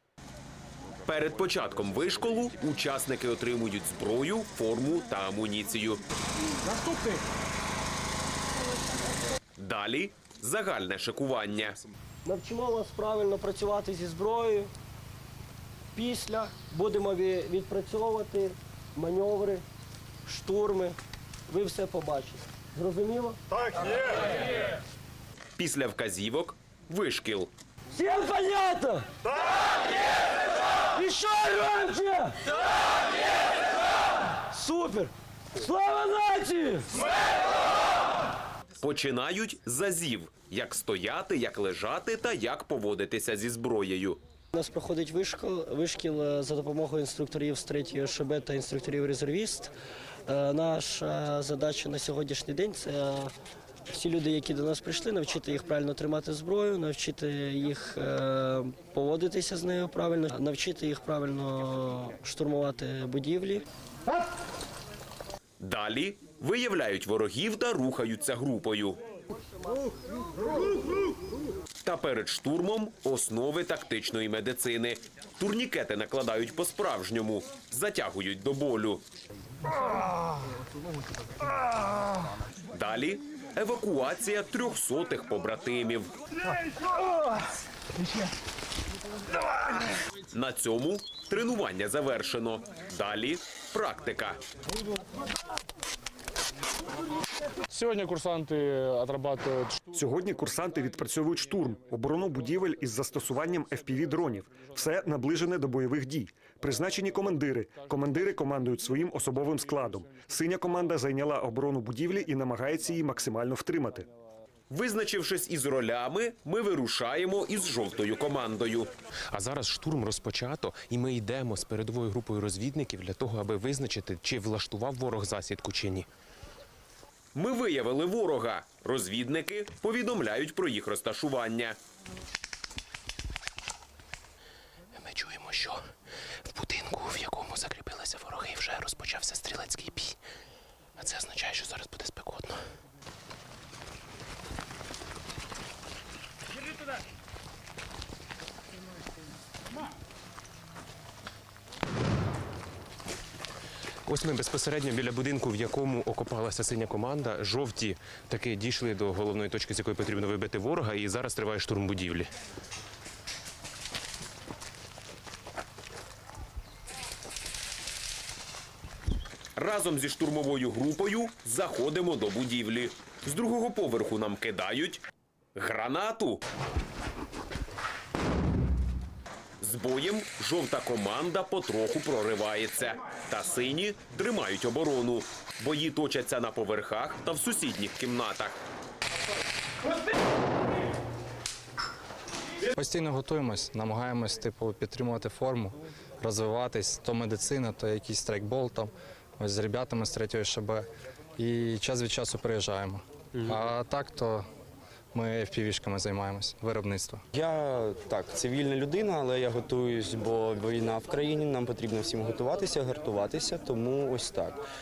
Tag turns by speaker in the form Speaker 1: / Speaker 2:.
Speaker 1: Перед початком вишколу учасники отримують зброю, форму та амуніцію.
Speaker 2: Наступний.
Speaker 1: Далі загальне шикування.
Speaker 3: Навчимо вас правильно працювати зі зброєю. Після будемо відпрацьовувати маневри, штурми. Ви все побачите. Зрозуміло? Так, є!
Speaker 1: Після вказівок вишкіл.
Speaker 3: Всем понятно? Так, есть! Еще громче! Так, есть! Супер! Слава нації!
Speaker 1: Починають з азів, як стояти, як лежати та як поводитися зі зброєю.
Speaker 3: У нас проходить вишкіл, вишкіл е, за допомогою інструкторів з 3 ШБ та інструкторів резервіст. Е, Наша задача на сьогоднішній день це всі люди, які до нас прийшли, навчити їх правильно тримати зброю, навчити їх е, поводитися з нею правильно, навчити їх правильно штурмувати будівлі.
Speaker 1: Далі виявляють ворогів та рухаються групою. Та перед штурмом основи тактичної медицини. Турнікети накладають по-справжньому, затягують до болю. Далі евакуація трьохсотих побратимів. На цьому тренування завершено. Далі практика.
Speaker 2: Сегодня курсанты отрабатывают
Speaker 4: Сьогодні курсанти відпрацьовують штурм, оборону будівель із застосуванням fpv дронів. Все наближене до бойових дій. Призначені командири. Командири командують своїм особовим складом. Синя команда зайняла оборону будівлі і намагається її максимально втримати.
Speaker 1: Визначившись із ролями, ми вирушаємо із жовтою командою.
Speaker 5: А зараз штурм розпочато, і ми йдемо з передовою групою розвідників для того, аби визначити, чи влаштував ворог засідку чи ні.
Speaker 1: Ми виявили ворога. Розвідники повідомляють про їх розташування.
Speaker 5: Ми чуємо, що в будинку, в якому закріпилися вороги, вже розпочався стрілецький бій. А це означає, що зараз буде спекотно. Ось ми безпосередньо біля будинку, в якому окопалася синя команда. Жовті таки дійшли до головної точки, з якої потрібно вибити ворога, і зараз триває штурм будівлі.
Speaker 1: Разом зі штурмовою групою заходимо до будівлі. З другого поверху нам кидають гранату. З боєм жовта команда потроху проривається. Та сині тримають оборону. Бої точаться на поверхах та в сусідніх кімнатах.
Speaker 6: Постійно готуємось, намагаємось типу, підтримувати форму, розвиватись, то медицина, то якийсь страйкбол там, ось з ребятами з третьої ШБ. І час від часу приїжджаємо. А так то ми FPV-шками займаємось, виробництво.
Speaker 7: Я так, цивільна людина, але я готуюсь, бо війна в країні. Нам потрібно всім готуватися, гартуватися, тому ось так.